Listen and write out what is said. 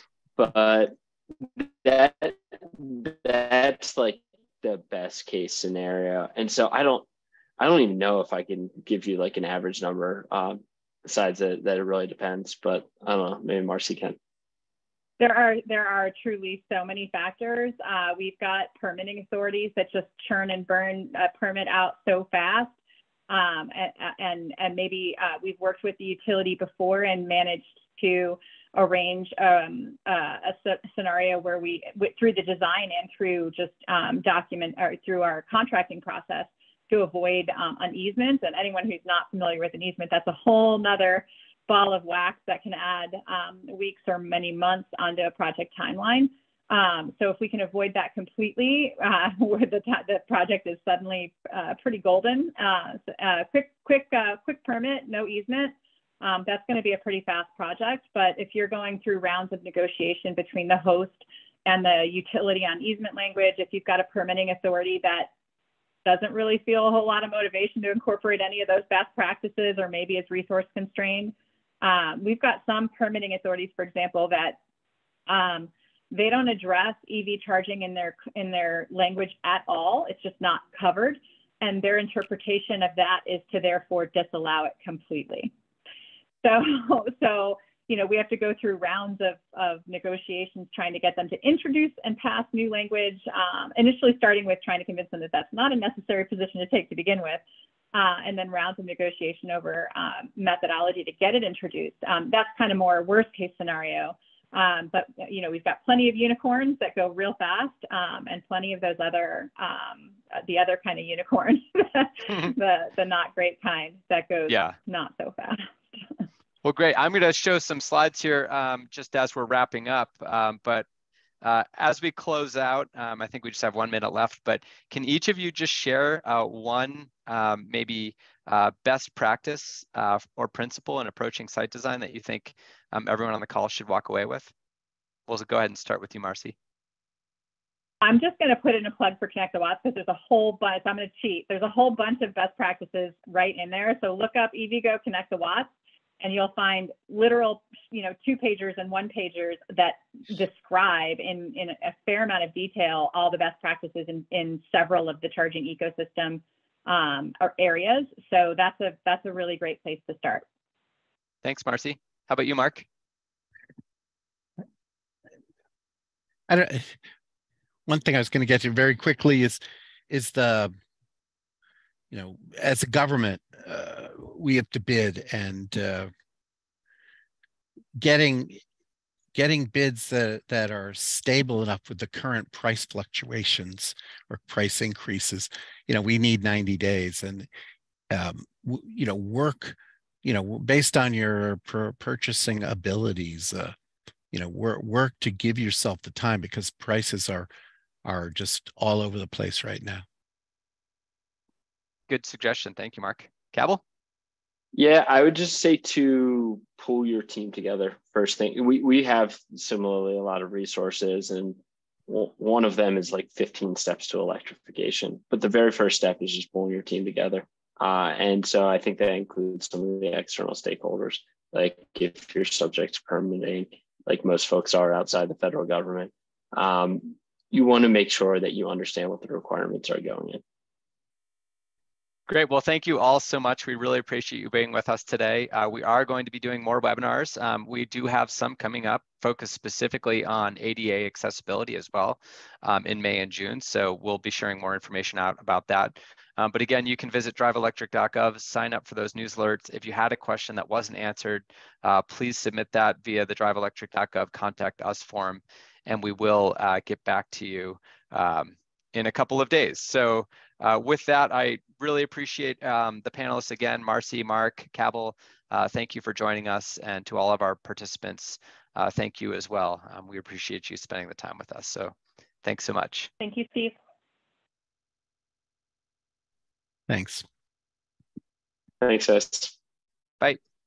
but that that's like the best case scenario and so i don't i don't even know if i can give you like an average number um, besides that, that it really depends but i don't know maybe marcy can there are there are truly so many factors. Uh, we've got permitting authorities that just churn and burn a permit out so fast, um, and, and, and maybe uh, we've worked with the utility before and managed to arrange um, uh, a scenario where we through the design and through just um, document or through our contracting process to avoid um. And anyone who's not familiar with an easement, that's a whole nother ball of wax that can add um, weeks or many months onto a project timeline. Um, so if we can avoid that completely, uh, where the, the project is suddenly uh, pretty golden, uh, uh quick, quick, uh, quick permit, no easement, um, that's going to be a pretty fast project. But if you're going through rounds of negotiation between the host and the utility on easement language, if you've got a permitting authority that doesn't really feel a whole lot of motivation to incorporate any of those best practices or maybe is resource constrained, um, we've got some permitting authorities, for example, that um, they don't address EV charging in their in their language at all. It's just not covered, and their interpretation of that is to therefore disallow it completely. So, so you know, we have to go through rounds of, of negotiations trying to get them to introduce and pass new language, um, initially starting with trying to convince them that that's not a necessary position to take to begin with, uh, and then rounds of negotiation over um, methodology to get it introduced. Um, that's kind of more worst case scenario. Um, but you know we've got plenty of unicorns that go real fast, um, and plenty of those other um, the other kind of unicorn, the the not great kind that goes yeah. not so fast. well, great. I'm going to show some slides here um, just as we're wrapping up. but uh, as we close out, um, I think we just have one minute left, but can each of you just share uh, one um, maybe uh, best practice uh, or principle in approaching site design that you think um, everyone on the call should walk away with? We'll go ahead and start with you, Marcy. I'm just going to put in a plug for Connect the Watts because there's a whole bunch. I'm going to cheat. There's a whole bunch of best practices right in there. So look up EVgo Connect the Watts and you'll find literal, you know, two pagers and one pagers that describe in, in a fair amount of detail all the best practices in, in several of the charging ecosystem um, or areas. So that's a that's a really great place to start. Thanks, Marcy. How about you, Mark? I don't. One thing I was going to get to very quickly is is the you know as a government uh, we have to bid and uh, getting getting bids that that are stable enough with the current price fluctuations or price increases you know we need 90 days and um, you know work you know based on your purchasing abilities uh, you know work work to give yourself the time because prices are are just all over the place right now. Good suggestion. Thank you mark. Cabell yeah i would just say to pull your team together first thing we we have similarly a lot of resources and one of them is like 15 steps to electrification but the very first step is just pulling your team together uh, and so I think that includes some of the external stakeholders, like if you're subject to permitting, like most folks are outside the federal government, um, you want to make sure that you understand what the requirements are going in. Great. Well, thank you all so much. We really appreciate you being with us today. Uh, we are going to be doing more webinars. Um, we do have some coming up focused specifically on ADA accessibility as well um, in May and June. So we'll be sharing more information out about that. Um, but again, you can visit driveelectric.gov, sign up for those news alerts. If you had a question that wasn't answered, uh, please submit that via the driveelectric.gov contact us form, and we will uh, get back to you um, in a couple of days. So uh, with that, I really appreciate um, the panelists again, Marcy, Mark, Cabell, uh, thank you for joining us. And to all of our participants, uh, thank you as well. Um, we appreciate you spending the time with us. So thanks so much. Thank you, Steve. Thanks. Thanks, guys. Bye.